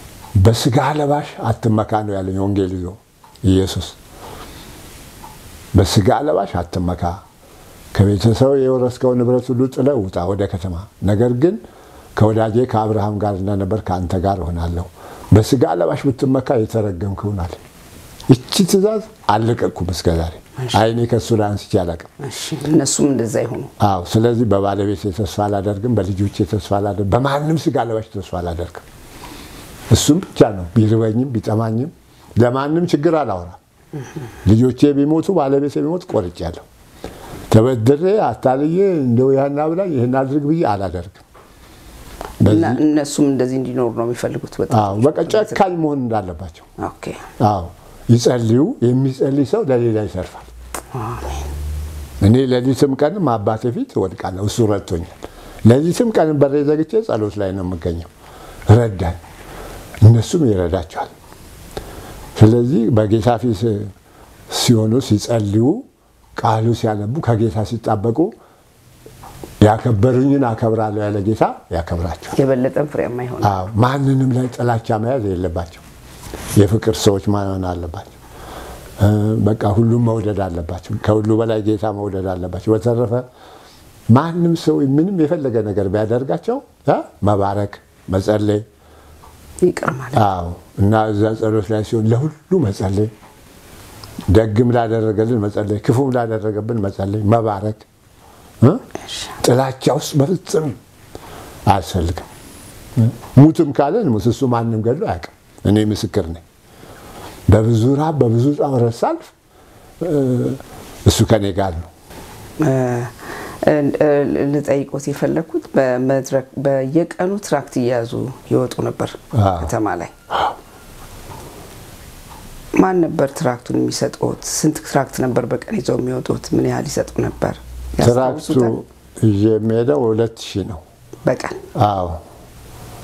በስጋ ለባሽ አትመካ ነው ያለኝ ወንጌል ይዞ ኢየሱስ። በስጋ ለባሽ አትመካ፣ ከቤተሰብ የወረስከው ንብረት ሁሉ ጥለህ ውጣ ወደ ከተማ፣ ነገር ግን ከወዳጄ ከአብርሃም ጋር እንደነበር ከአንተ ጋር እሆናለሁ። በስጋ ለባሽ ብትመካ የተረገምክ ይሆናል። ይቺ ትእዛዝ አልለቀቅኩም እስከ አይኔ ከሱ ላይ አንስቼ አላቅም። እሺ፣ እነሱም እንደዛ ይሆኑ። አዎ ስለዚህ በባለቤት ተስፋ አላደርግም፣ በልጆቼ ተስፋ አላደርግም፣ በማንም ስጋ ለባሽ ተስፋ አላደርግም። እሱም ብቻ ነው። ቢርበኝም ቢጠማኝም ለማንም ችግር አላወራም። ልጆቼ ቢሞቱ ባለቤት ቢሞት ቆርጫለሁ። ተበድሬ አታልዬ እንደው ያን አብላኝ ይህን አድርግ ብዬ አላደርግም። እነሱም እንደዚህ እንዲኖሩ ነው የሚፈልጉት። በቃ ጨካኝ መሆን እንዳለባቸው። ኦኬ። አዎ ይጸልዩ። የሚጸልይ ሰው ለሌላ ይሰርፋል። እኔ ሌሊትም ቀንም አባቴ ፊት እወድቃለሁ። እሱ ረድቶኛል። ሌሊትም ቀንም በሬ ዘግቼ ጸሎት ላይ ነው የምገኘው። ረዳኝ፣ እነሱም ይረዳቸዋል። ስለዚህ በጌታ ፊት ሲሆኑ ሲጸልዩ፣ ቃሉ ሲያነቡ፣ ከጌታ ሲጣበቁ ያከበሩኝን አከብራለሁ ያለ ጌታ ያከብራቸዋል። የበለጠም ፍሬያማ ይሆናል። አዎ ማንንም ላይ ጥላቻ መያዝ የለባቸው። የፍቅር ሰዎች መሆን አለባቸው። በቃ ሁሉም መውደድ አለባቸው። ከሁሉ በላይ ጌታ መውደድ አለባቸው። በተረፈ ማንም ሰው ምንም የፈለገ ነገር ቢያደርጋቸው እ መባረክ፣ መጸለይ አዎ እና እዛ ጸሎት ላይ ሲሆን ለሁሉ መጸለይ፣ ደግም ላደረገልን መጸለይ፣ ክፉም ላደረገብን መጸለይ፣ መባረክ ጥላቻ ውስጥ በፍጹም አያስፈልግም። ሙትም ካለን ሙት፣ እሱ ማንም ገድሎ አያውቅም። እኔ ምስክር ነኝ። በብዙ ራብ በብዙ ጣውረት ሳልፍ እሱ ከኔ ጋር ነው። ልጠይቆት የፈለግኩት በመድረክ በየቀኑ ትራክት እየያዙ ይወጡ ነበር ከተማ ላይ ማን ነበር ትራክቱን የሚሰጡት? ስንት ትራክት ነበር በቀን ይዘው የሚወጡት? ምን ያህል ይሰጡ ነበር? ትራክቱ የሚሄደው ሁለት ሺህ ነው። በቀን አዎ